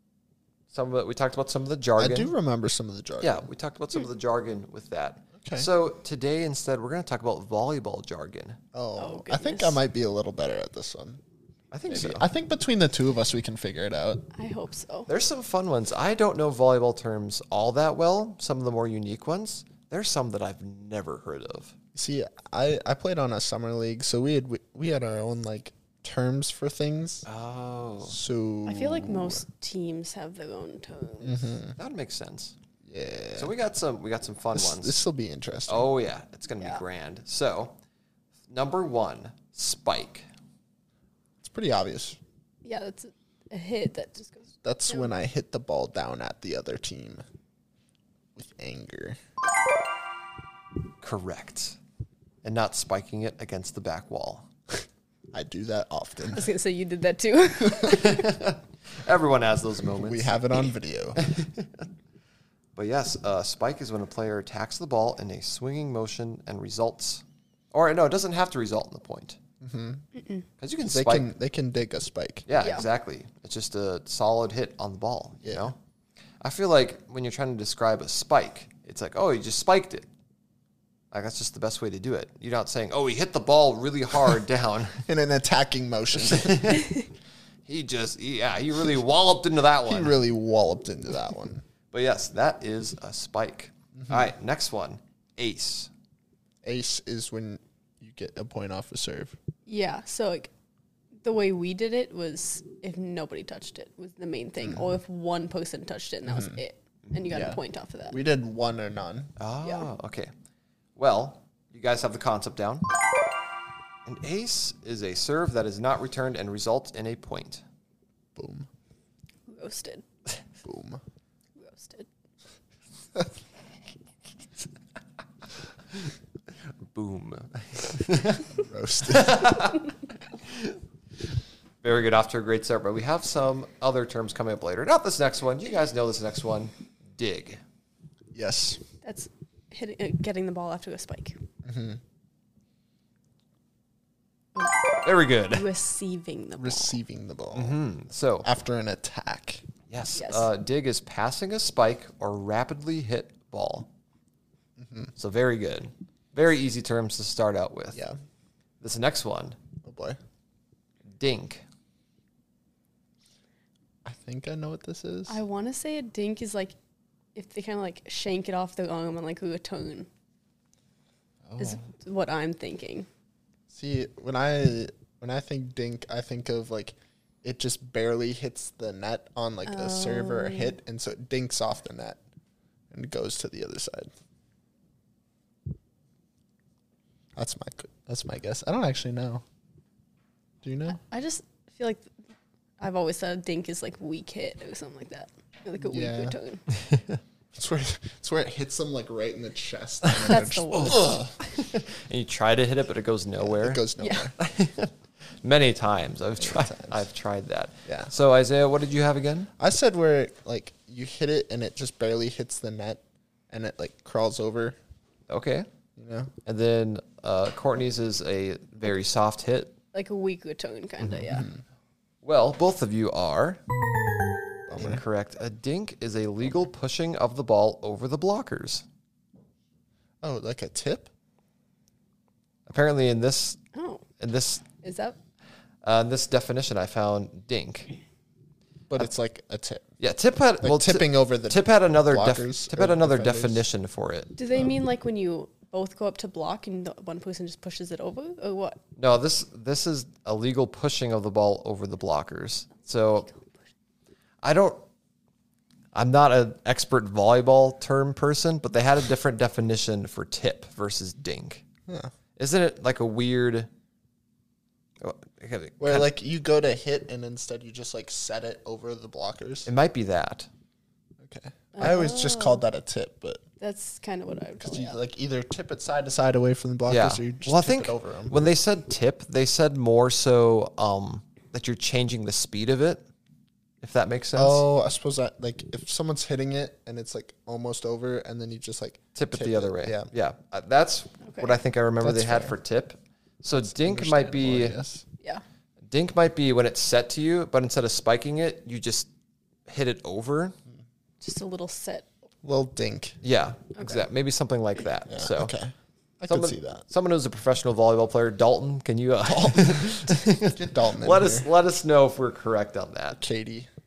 Some of it, we talked about some of the I jargon. do remember some of the jargon. Yeah, we talked about some of the jargon with that. Okay. So today instead we're going to talk about volleyball jargon. Oh, Oh, I think I goodness. might be a little better at this one. I think so. I think between the two of us, we can figure it out. I hope so. There's some fun ones. I don't know volleyball terms all that well. Some of the more unique ones. There's some that I've never heard of. See, I, I played on a summer league, so we had we, we had our own like terms for things. Oh, So I feel like most teams have their own terms. Mm-hmm. that makes sense. Yeah. So we got some we got some fun This, ones. this will be interesting. oh yeah, it's gonna Yeah. be grand. So number one, Spike. It's pretty obvious. Yeah, that's a, a hit that just goes. That's when I hit the ball down at the other team with anger. Correct. And not spiking it against the back wall. I do that I often. was gonna say you did that too. Everyone has those We moments. have it on video. but yes, uh, spike is when a player attacks the ball in a swinging motion and results, or no, it doesn't have to result in the point. Because you Mm-hmm. They can spike. can they can dig a spike. yeah, Yeah. exactly. It's just a solid hit on the ball. You Yeah. know, I feel like when you're trying to describe a spike, it's like, oh, he just spiked it. Like that's just the best way to do it. You're not saying, oh, he hit the ball really hard down. In an attacking motion. He just, yeah, he really walloped into that he one. really walloped into that one. But yes, that is a spike. All right, next one, ace. Ace is when you get a point off a serve. yeah, so like the way we did it was if nobody touched it was the main thing, or if one person touched it and that was it, and you got Mm-hmm. Yeah. a point off of that. We did one or none. Oh, Yeah. okay. Well, you guys have the concept down. An ace is a serve that is not returned and results in a point. Boom. roasted, Boom. roasted. Boom. Roasted. Very good, off to a great start. But we have some other terms coming up later. Not this next one. You guys know this next one. Dig. yes. That's hitting, uh, getting the ball after a spike. Very good. Receiving the ball. Receiving the ball Mm-hmm. Hmm. So after an attack. Yes. Yes. Uh, dig is passing a spike or rapidly hit ball. Mm-hmm. So very good. Very easy terms to start out with. Yeah. This next one, Oh boy. dink. I think I know what this is. I want to say a dink is like if they kind of like shank it off the arm and like do a tone. Is Oh. what I'm thinking. See, when I when I think dink, I think of like it just barely hits the net on like a serve Oh. or a hit, and so it dinks off the net and goes to the other side. That's my c- that's my guess. I don't actually know. Do you know? I just feel like I've always thought a dink is like weak hit or something like that. Like a Yeah. weak tone. It's where it's where it hits them like right in the chest. and then That's it the just- worst. And you try to hit it, but it goes nowhere. It goes nowhere. Many times. I've tried. times. I've tried that. Yeah. So Isaiah, what did you have again? I said where like you hit it and it just barely hits the net, and it like crawls over. Okay. You know. And then uh, Courtney's is a very soft hit. Like a weak tone kind of, yeah. Mm-hmm. Well, both of you are Bummer. incorrect. A dink is a legal pushing of the ball over the blockers. Oh, like a tip? Apparently, in this Oh, in this is that? Uh, this definition I found dink. But it's like a tip. Yeah, tip had Like Uh, well ti- tipping over the Tip had another def- blockers tip or had another defenders. definition for it. Do they mean like when you both go up to block and the one person just pushes it over or what? No, this this is illegal pushing of the ball over the blockers. So I don't. I'm not an expert volleyball term person, but they had a different definition for tip versus dink. Isn't it like a weird? oh, okay, Where like you go to hit and instead you just like set it over the blockers. It might be that. Okay. I always just called that a tip, but That's kind of what I would call because it. you yeah. like either tip it side to side away from the blockers Oh. Yeah. or you just Well, I tip think it over them. when they said tip, they said more so um, that you're changing the speed of it, if that makes sense. Oh, I suppose that like if someone's hitting it and it's like almost over and then you just like tip, it the other way. Yeah. Yeah. Uh, that's what I think I remember That's they had fair. for tip. So dink might be yes. Yeah. dink might be when it's set to you, but instead of spiking it, you just hit it over. Mm-hmm. Just a little set. Little dink. Yeah. Exactly. Maybe something like that. Yeah, so okay. I can someone, see that. someone who's a professional volleyball player, Dalton, can you uh, Get Dalton in let here. us let us know if we're correct on that. Katie.